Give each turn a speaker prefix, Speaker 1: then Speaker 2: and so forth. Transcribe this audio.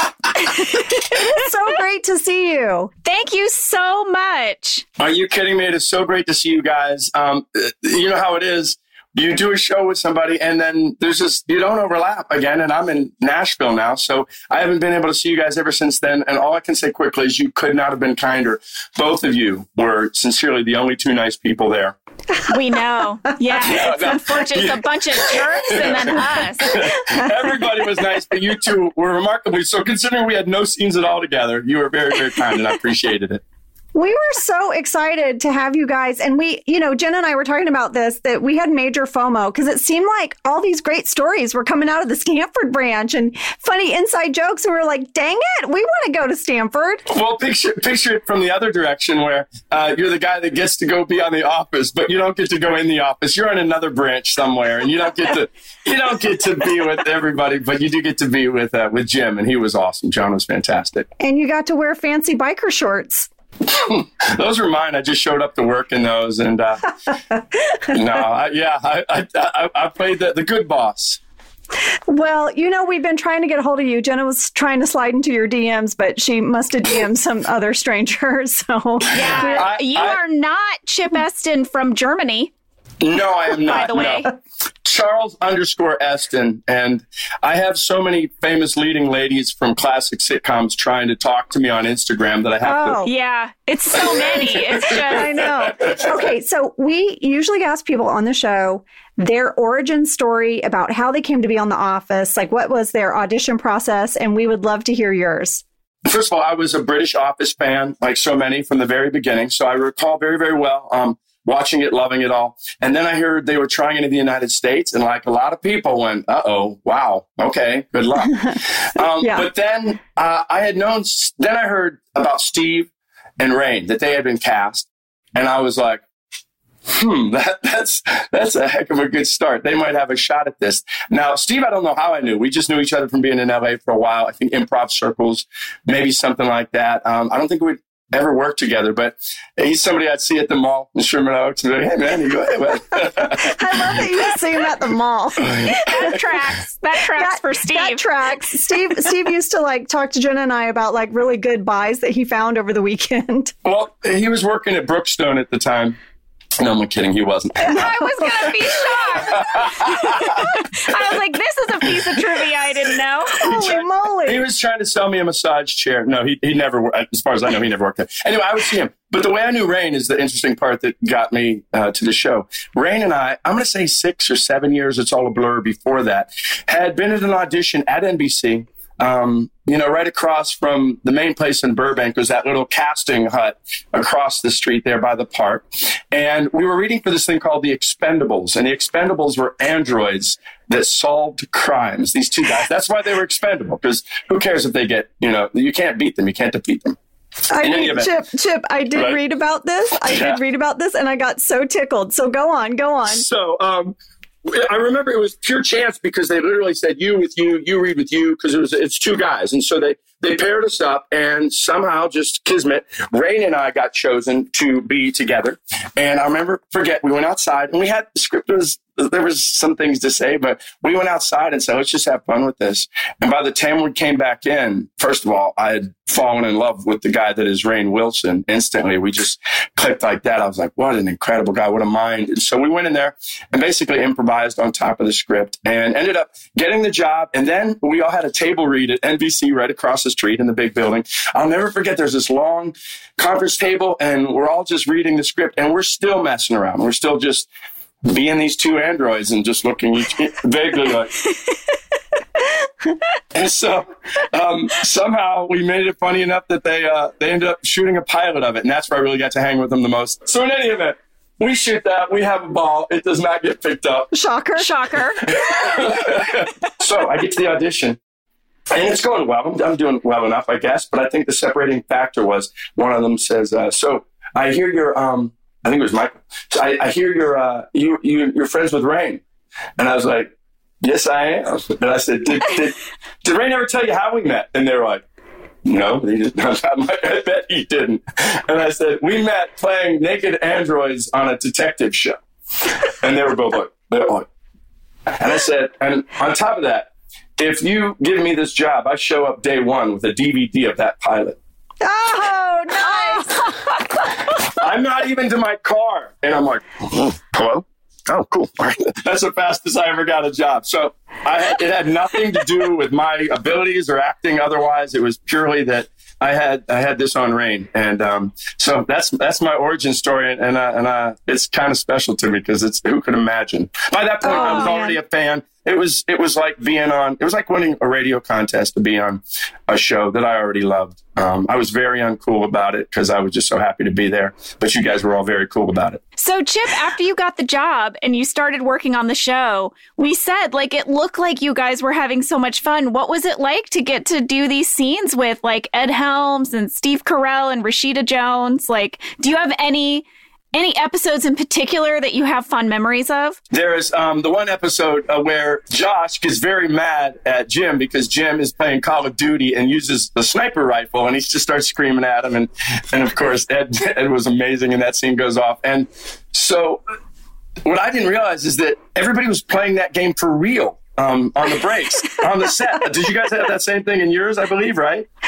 Speaker 1: it's so great to see you.
Speaker 2: Thank you so much.
Speaker 3: Are you kidding me? It is so great to see you guys. Um, you know how it is you do a show with somebody and then there's just you don't overlap again and i'm in nashville now so i haven't been able to see you guys ever since then and all i can say quickly is you could not have been kinder both of you were sincerely the only two nice people there
Speaker 2: we know. Yeah, yeah. it's no, unfortunate. It's a bunch of jerks and then us.
Speaker 3: Everybody was nice but you two were remarkably so. Considering we had no scenes at all together you were very very kind and i appreciated it
Speaker 1: we were so excited to have you guys. And we, you know, Jen and I were talking about this that we had major FOMO because it seemed like all these great stories were coming out of the Stamford branch and funny inside jokes. And we are like, dang it, we want to go to Stamford.
Speaker 3: Well, picture, picture it from the other direction where uh, you're the guy that gets to go be on the office, but you don't get to go in the office. You're on another branch somewhere and you don't get to, you don't get to be with everybody, but you do get to be with, uh, with Jim. And he was awesome. John was fantastic.
Speaker 1: And you got to wear fancy biker shorts.
Speaker 3: those were mine. I just showed up to work in those, and uh, no, I, yeah, I, I, I played the, the good boss.
Speaker 1: Well, you know, we've been trying to get a hold of you. Jenna was trying to slide into your DMs, but she must have DM'd some other stranger. So,
Speaker 2: yeah, I, you I, are not Chip Esten from Germany.
Speaker 3: No, I am not. By the way, no. Charles underscore Esten, and I have so many famous leading ladies from classic sitcoms trying to talk to me on Instagram that I have
Speaker 2: oh.
Speaker 3: to.
Speaker 2: Yeah, it's so many. It's just I
Speaker 1: know. Okay, so we usually ask people on the show their origin story about how they came to be on The Office, like what was their audition process, and we would love to hear yours.
Speaker 3: First of all, I was a British Office fan, like so many from the very beginning. So I recall very, very well. Um, watching it, loving it all. And then I heard they were trying it in the United States, and like a lot of people went, "Uh oh, wow, okay, good luck." um, yeah. But then uh, I had known. Then I heard about Steve and Rainn that they had been cast, and I was like. Hmm, that, that's that's a heck of a good start. They might have a shot at this. Now, Steve, I don't know how I knew. We just knew each other from being in LA for a while. I think improv circles, maybe something like that. Um, I don't think we ever worked together, but he's somebody I'd see at the mall in Sherman Oaks and be like, hey man, you go, hey man.
Speaker 1: I love that you see him at the mall.
Speaker 2: Oh, that tracks. That tracks that, for Steve.
Speaker 1: That tracks. Steve Steve used to like talk to Jenna and I about like really good buys that he found over the weekend.
Speaker 3: Well, he was working at Brookstone at the time. No, I'm kidding. He wasn't.
Speaker 2: I was gonna be shocked. I was like, "This is a piece of trivia I didn't know."
Speaker 1: Holy moly!
Speaker 3: He was trying to sell me a massage chair. No, he he never. As far as I know, he never worked there. Anyway, I would see him. But the way I knew Rainn is the interesting part that got me uh, to the show. Rainn and I, I'm going to say six or seven years. It's all a blur. Before that, had been at an audition at NBC um, you know, right across from the main place in Burbank was that little casting hut across the street there by the park. And we were reading for this thing called The Expendables. And the Expendables were androids that solved crimes. These two guys. That's why they were expendable, because who cares if they get, you know, you can't beat them, you can't defeat them.
Speaker 1: I mean, Chip, Chip, I did right? read about this. I yeah. did read about this and I got so tickled. So go on, go on.
Speaker 3: So, um, I remember it was pure chance because they literally said you with you, you read with you because it was it's two guys, and so they they paired us up, and somehow just kismet, Rainn and I got chosen to be together. And I remember, forget, we went outside and we had the script was there was some things to say, but we went outside and said, let's just have fun with this. And by the time we came back in, first of all, I had fallen in love with the guy that is Rainn Wilson instantly. We just clicked like that. I was like, what an incredible guy. What a mind. And so we went in there and basically improvised on top of the script and ended up getting the job. And then we all had a table read at NBC right across the street in the big building. I'll never forget there's this long conference table and we're all just reading the script and we're still messing around. We're still just being these two androids and just looking each vaguely like. and so um, somehow we made it funny enough that they uh, they ended up shooting a pilot of it, and that's where I really got to hang with them the most. So in any event, we shoot that, we have a ball, it does not get picked up.
Speaker 1: Shocker!
Speaker 2: Shocker!
Speaker 3: so I get to the audition. And it's going well. I'm, I'm, doing well enough, I guess. But I think the separating factor was one of them says, uh, "So I hear you're um, I think it was Michael. So I, I hear you're, uh, you, you, you're friends with Rainn," And I was like, yes, I am. And I said, did, did, did Rainn ever tell you how we met? And they're like, no, he didn't. I bet he didn't. And I said, we met playing naked androids on a detective show. And they were both like, they're like, and I said, and on top of that, if you give me this job, I show up day one with a DVD of that pilot.
Speaker 1: Oh, nice.
Speaker 3: I'm not even to my car. And I'm like, hello? Oh, cool. That's the fastest I ever got a job. So had, it had nothing to do with my abilities or acting otherwise. It was purely that I had I had this on Rainn, and um, so that's that's my origin story, and uh, and uh, it's kind of special to me because it's who could imagine. By that point, oh, I was man. already a fan it was it was like being on it was like winning a radio contest to be on a show that I already loved. Um, I was very uncool about it because I was just so happy to be there. But you guys were all very cool about it.
Speaker 2: So Chip, after you got the job and you started working on the show, we said like it looked like you guys were having so much fun. What was it like to get to do these scenes with like Ed Helms and Steve Carell and Rashida Jones? Like, do you have any any episodes in particular that you have fond memories of?
Speaker 3: There's um, the one episode uh, where Josh gets very mad at Jim because Jim is playing Call of Duty and uses the sniper rifle, and he just starts screaming at him. And and of course, Ed, Ed was amazing, and that scene goes off. And so, what I didn't realize is that everybody was playing that game for real um, on the breaks on the set. Did you guys have that same thing in yours? I believe, right?